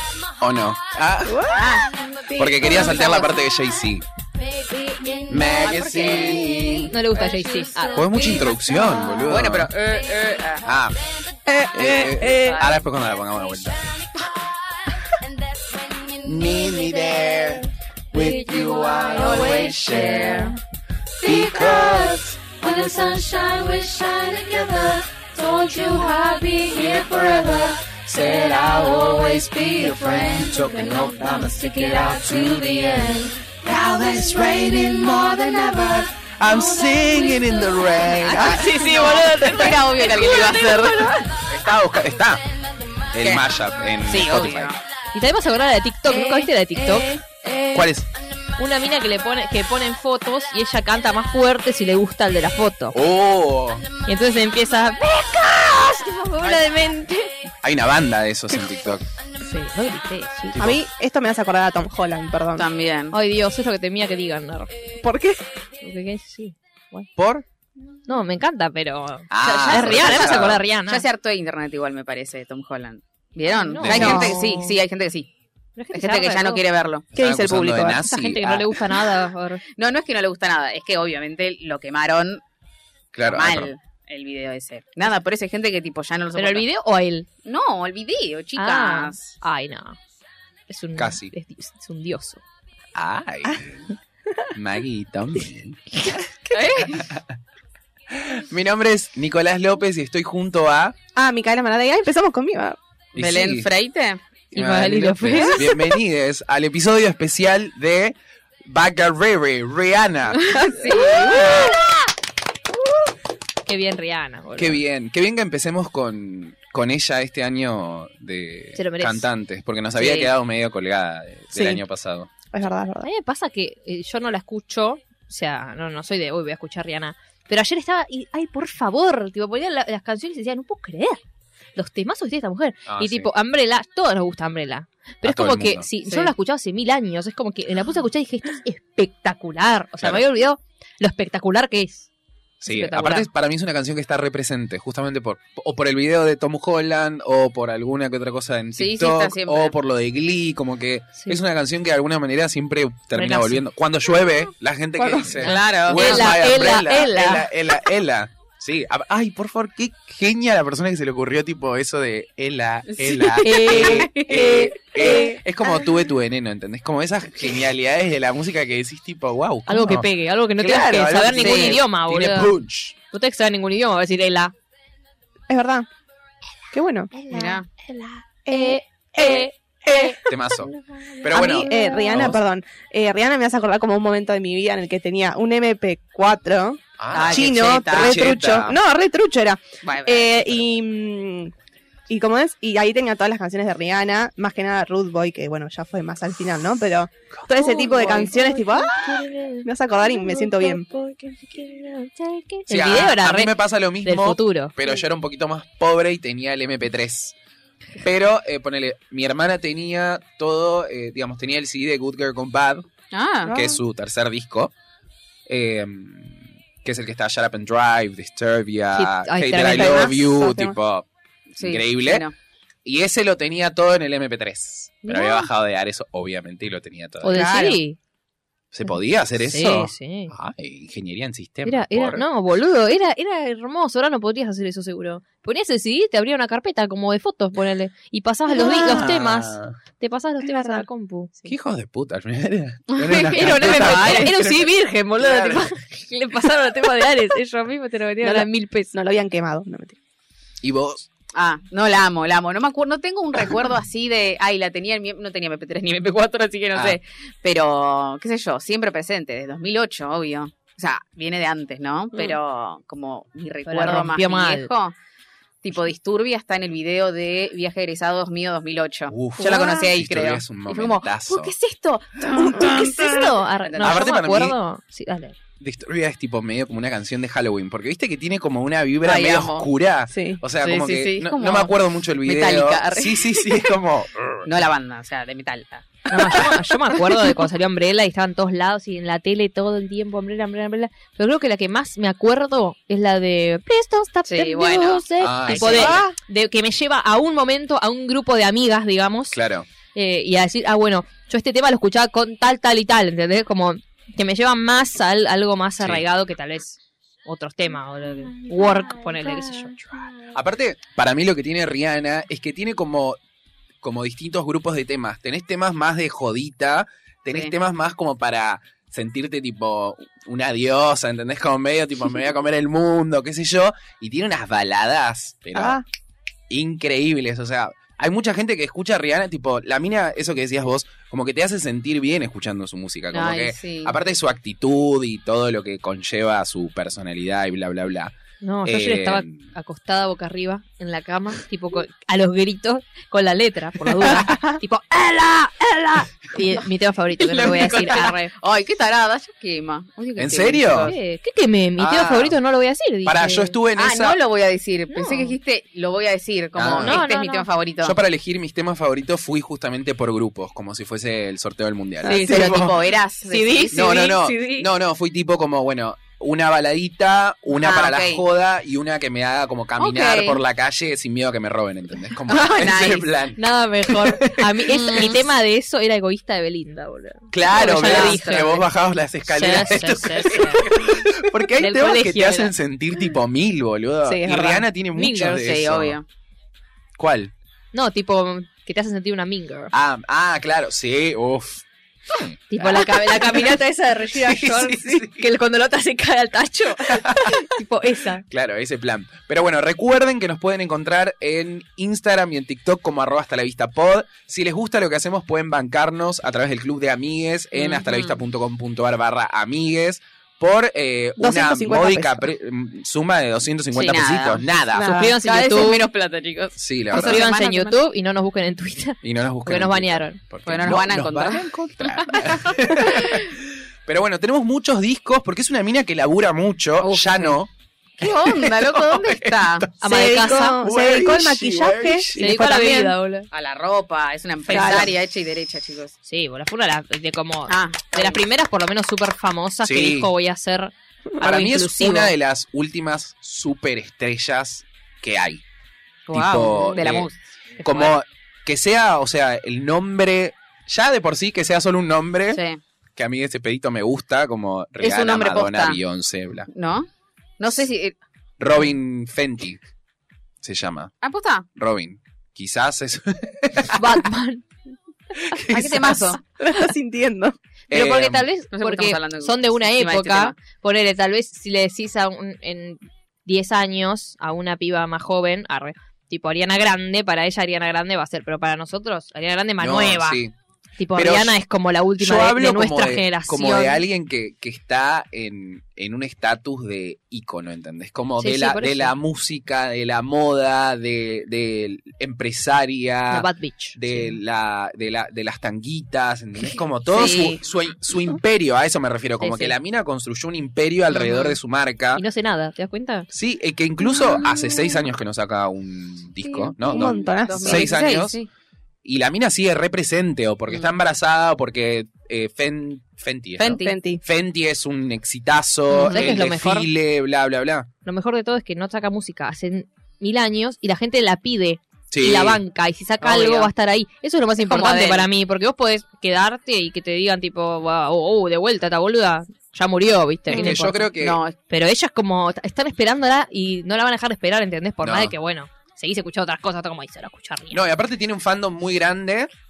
¿O no? Ah, porque quería saltear la parte de Jay-Z. Magazine. No le gusta Jay-Z. Ah, Pues mucha introducción, boludo. Bueno, pero. eh, eh, ah. Ah, eh, eh. ahora después cuando la pongamos de vuelta. Need me there, with you I always share. Because when the sunshine we shine together, told you I'd be here forever. Said I'll always be your friend. Took an oath, I'ma stick it out to the end. Now it's raining more than ever. I'm singing in the rain. Ah, Sí, sí, boludo. Era obvio que alguien lo iba a hacer. Está, busca- está. El ¿Qué? mashup en Sí, Spotify. obvio. Y también vas a acordar de la de TikTok. ¿Nunca viste la de TikTok? Eh, Eh, ¿Cuál es? Una mina que le pone, que ponen fotos y ella canta más fuerte si le gusta el de la foto. Oh, Y entonces empieza. ¡Becas! Tipo, como una demente. hay una banda de esos en TikTok. Sí, no grité, A mí esto me hace acordar a Tom Holland, perdón. También. Ay Dios, es lo que temía que digan, Nar. ¿Por qué? Porque que- sí. ¿Por? No, me encanta, pero. Ah, ya, ya es pero Rihanna, ya- vas a acordar de Rihanna. Ya se hartó de internet igual, me parece, Tom Holland. ¿Vieron? No. Hay No. gente que sí, sí, hay gente que sí. Pero es Hay se gente que harta ya de no todo. quiere verlo. ¿Qué Están dice el acusando público? de Esta Esa nazi. gente que no Ah, le gusta nada. por- No, no es que no le gusta nada, es que obviamente lo quemaron Claro, ah, perdón. mal el video ese. Nada, por eso hay gente que tipo ya no lo ¿Pero el soporta. video o a él? No, el video, chicas. Ah, ay, no. Es un. Casi. Es, es un dioso. Ay. Maggie también. ¿Eh? Mi nombre es Nicolás López y estoy junto a Ah, Micaela Manada. Y ahí empezamos conmigo. Y Belén sí. Freite. Y Magali López. Bienvenidos al episodio especial de Bagarere, Rihanna. Sí. Qué bien Rihanna, boludo. Qué bien, qué bien que empecemos con, con ella este año de Se lo merece. cantantes, porque nos había Sí. quedado medio colgada de- del Sí. año pasado. Es verdad, es A verdad. mí me pasa que eh, yo no la escucho, o sea, no, no soy de hoy voy a escuchar Rihanna, pero ayer estaba, y, ay, por favor, tipo, ponían la- las canciones y decía, no puedo creer los temazos que tiene esta mujer. Ah, y sí. tipo, Umbrella, todos nos gusta Umbrella. A Pero es todo como el que, mundo. si Sí. yo la escuchaba hace mil años, es como que la puse a escuchar y dije, esto es espectacular. O sea, Claro. me había olvidado lo espectacular que es. Sí, espectacular. aparte es- para mí es una canción que está represente, justamente por o por el video de Tom Holland o por alguna que otra cosa en Sí, sí, TikTok está siempre. o por lo de Glee, como que Sí. es una canción que de alguna manera siempre termina Renace. volviendo. Cuando llueve, la gente que dice Claro. "Where's Ela, my ela, umbrella? ela". ela, ela, ela". Sí, a- ay, por favor, qué genia la persona que se le ocurrió tipo eso de ela, ela. eh, eh, eh. Es como tuve tu veneno, ¿entendés? Como esas genialidades de la música que decís tipo, wow. Algo que pegue, algo que no Claro, tengas que algo saber que ningún tiene- idioma, Tiene boludo. punch. No tenés que saber ningún idioma, va a decir Ela. Es verdad. Qué bueno. Mirá. Eh, Temazo. Pero bueno. a mí, eh, Rihanna, ¿Vos? perdón. Eh, Rihanna me hace acordar como un momento de mi vida en el que tenía un MP4 Ah, Ay, qué chino, cheta. re Cheta. trucho. No, re trucho era. Bueno, Eh, y. mm, ¿Y cómo es? Y ahí tenía todas las canciones de Rihanna, más que nada Rude Boy, que bueno, ya fue más al final, ¿no? Pero todo ese tipo de canciones, tipo, ¡ah! Me hace acordar y me siento bien. Sí, el video a, era a mí re me pasa lo del mismo, futuro. pero yo era un poquito más pobre y tenía el MP3. Pero, eh, ponele, mi hermana tenía todo, eh, digamos, tenía el CD de Good Girl Gone Bad, ah, que es su tercer disco, eh, que es el que está Shut Up and Drive, Disturbia, Sí, ay, Hate That I tremendo. Love You, Temazo, tipo, sí, increíble. bueno. Y ese lo tenía todo en el MP3. Pero Mirá. había bajado de Ares, obviamente, y lo tenía todo. O de Claro. sí. ¿Se podía hacer eso? Sí, sí. Ay, ingeniería en sistemas. Era, era, por- no, boludo, era, era hermoso. Ahora no podrías hacer eso seguro. Ponías el CD, te abría una carpeta como de fotos, ponele. Y pasabas los, di- los Ah. temas. Te pasabas los Es temas a la verdad. compu. ¿Qué hijos de puta? al final Era, Era un, carpeta. MP3, era un CD virgen, boludo. Claro. tipo, le pasaron el tema de Ares. Ellos mismos te lo vendieron No, a mil pesos. No lo habían quemado, no mentira. Y vos. Ah, no la amo, la amo. No me acuerdo, no tengo un recuerdo así de, ay, la tenía, en mi- no tenía MP3 ni MP4, así que no Ah. sé. Pero, qué sé yo, siempre presente, desde 2008, obvio. O sea, viene de antes, ¿no? Mm. Pero como mi recuerdo más rompió mal. viejo, tipo Disturbia está en el video de Viaje de Egresados mío 2008. Uf. Yo la conocí ahí, Disturbia creo. es un y fue como, momentazo. "Uh, ¿qué es esto? ¿Qué es esto? Arre- No, Aparte yo me para mí- acuerdo. Sí, dale. Disturbia es tipo medio como una canción de Halloween. Porque viste que tiene como una vibra Ay, medio amo. oscura. Sí. O sea, Sí, como sí, que. sí, es no, como no me acuerdo mucho el video. metálica. Sí, sí, sí. Es como. No la banda, o sea, de metal. No, yo, Ah, yo me acuerdo de cuando salió Umbrella y estaban todos lados y en la tele todo el tiempo Umbrella, Umbrella, Umbrella. Pero creo que la que más me acuerdo es la de Please don't stop Sí, the bueno. music", Ah, tipo sí. de- de que me lleva a un momento, a un grupo de amigas, digamos. Claro. eh, y a decir, ah, bueno, yo este tema lo escuchaba con tal, tal y tal, ¿entendés? Como que me lleva más a al- algo más Sí. arraigado que tal vez otros temas, o lo de work, ponele, qué sé yo. Aparte, para mí lo que tiene Rihanna es que tiene como, como distintos grupos de temas. Tenés temas más de jodita, tenés Sí. temas más como para sentirte tipo una diosa, ¿entendés? Como medio tipo me voy a comer el mundo, qué sé yo. Y tiene unas baladas, pero Ah, increíbles. O sea, hay mucha gente que escucha a Rihanna, tipo, la mina, eso que decías vos, como que te hace sentir bien escuchando su música. Como Ay, que, sí. aparte de su actitud y todo lo que conlleva su personalidad y bla, bla, bla. No, yo ayer Eh, estaba acostada boca arriba en la cama, tipo co- a los gritos, con la letra, por la duda. tipo, ¡Ela! ¡Ela! Y eh, mi tema favorito, que no lo voy a decir. arre. Ay, qué tarada, ya quema. Odio que ¿En quemen, serio? chicos. ¿Qué? ¿Qué quemé? Mi tema Ah. favorito no lo voy a decir. Para, dije. yo estuve en Ah, esa. no lo voy a decir. No. Pensé que dijiste, lo voy a decir. Como, Ah. este No, es no, mi no. tema favorito. Yo para elegir mis temas favoritos fui justamente por grupos, como si fuese el sorteo del mundial. Sí, Tipo, Ah, pero tipo, verás. decís, no, no, no, CD. no, no, fui tipo como, bueno, una baladita, una Ah, para ok. la joda y una que me haga como caminar Ok. por la calle sin miedo a que me roben, ¿entendés? Como Ah, ese nice. plan. Nada mejor. A mí, es, mi tema de eso era egoísta de Belinda, boludo. Claro, Porque ya ¿ves? lo dije. que vos bajabas las escaleras. Sí, de sí, tu sí, casa. sí. Porque hay Del temas que colegio te hacen era. sentir tipo mil, boludo. Sí, y es verdad. Rihanna tiene Mil, muchos de Sí, eso. obvio. ¿Cuál? No, tipo, que te hace sentir una mean girl. Ah, ah, claro, sí, uff. Tipo, la, ca- la caminata esa de Regina Sí, George, sí, sí. que el cuando la otra se cae al tacho. tipo, esa. Claro, ese plan. Pero bueno, recuerden que nos pueden encontrar en Instagram y en TikTok como arroba hasta la vista pod. Si les gusta lo que hacemos, pueden bancarnos a través del club de amigues en Ujú. hasta la vista.com.ar barra amigues por eh, una 250 módica pesos. pre- mm, suma de 250 Sí, nada. pesitos. Nada. Nada. Suscríbanse Cada en vez es YouTube. menos plata, chicos. Sí, la Cosas verdad. Suscríbanse en Semana, YouTube y no nos busquen en Twitter. Y no nos busquen. Porque en TikTok, nos banearon. Porque Porque no nos van a encontrar. van a encontrar. Pero bueno, tenemos muchos discos porque es una mina que labura mucho. Uf, ya sí. no. ¿Qué onda, loco? ¿Dónde está? Ama se de dedicó- casa. Se dedicó al Where is she? Where maquillaje. is she? Se dedicó a la también. vida, boludo. A la ropa. Es una empresaria hecha y derecha, chicos. Sí, boludo. Fue una de las- de como. Ah, De las primeras, por lo menos, súper famosas que Sí. dijo voy a hacer. Para algo mí inclusivo. es una de las últimas superestrellas que hay. wow, tipo, de la eh, música. Como que sea, o sea, el nombre, ya de por sí que sea solo un nombre, Sí. que a mí ese pedito me gusta, como Rihanna, nombre Madonna, posta. Beyoncé, bla. ¿No? No sé si. eh, Robin Fenty se llama, ¿Aposta? Robin. Quizás es... Batman. ¿A qué temazo? Lo está sintiendo. Pero Eh, porque tal vez no sé por qué porque estamos hablando son de una encima de este época, tema. ponele, tal vez si le decís a un, en 10 años a una piba más joven, arre, tipo Ariana Grande, para ella Ariana Grande va a ser, pero para nosotros Ariana Grande más no, nueva. sí. Tipo Pero Ariana es como la última Yo de- hablo de, como, nuestra de, generación. como de alguien que, que está en, en un estatus de ícono, ¿entendés? Como Sí, de, sí, la, por de eso. la música, de la moda, de, de empresaria, Una bad bitch. de, sí. la, de, la, de las tanguitas, ¿entendés? Como todo Sí. su, su, su imperio, a eso me refiero, como Sí, que sí. la mina construyó un imperio alrededor Ujú. de su marca. Y no Ah. sé nada, ¿te das cuenta? Sí, eh, que incluso hace seis años que no saca un disco, ¿no? Un Dos. montonazo. 2016, Seis años. sí. Y la mina sigue represente, o porque Mm. está embarazada, o porque eh, Fen- Fenty, es, ¿no? Fenty. Fenty. Fenty es un exitazo, Mm, ¿sabés qué el es lo mejor? desfile, bla, bla, bla. Lo mejor de todo es que no saca música hace mil años y la gente la pide Sí. Ah, y la banca y si saca Obvio. algo va a estar ahí. Eso es lo más como importante Adele. para mí, porque vos podés quedarte y que te digan tipo, "Wow, oh, oh, de vuelta, esta boluda ya murió, viste. Es ¿Qué que te yo importa?". creo que No, Pero ella es como, t- están esperándola y no la van a dejar esperar, ¿entendés? Por No. nada de que, bueno, seguís escuchando otras cosas, todo como dice, no escuchar ni. No, y aparte tiene un fandom muy grande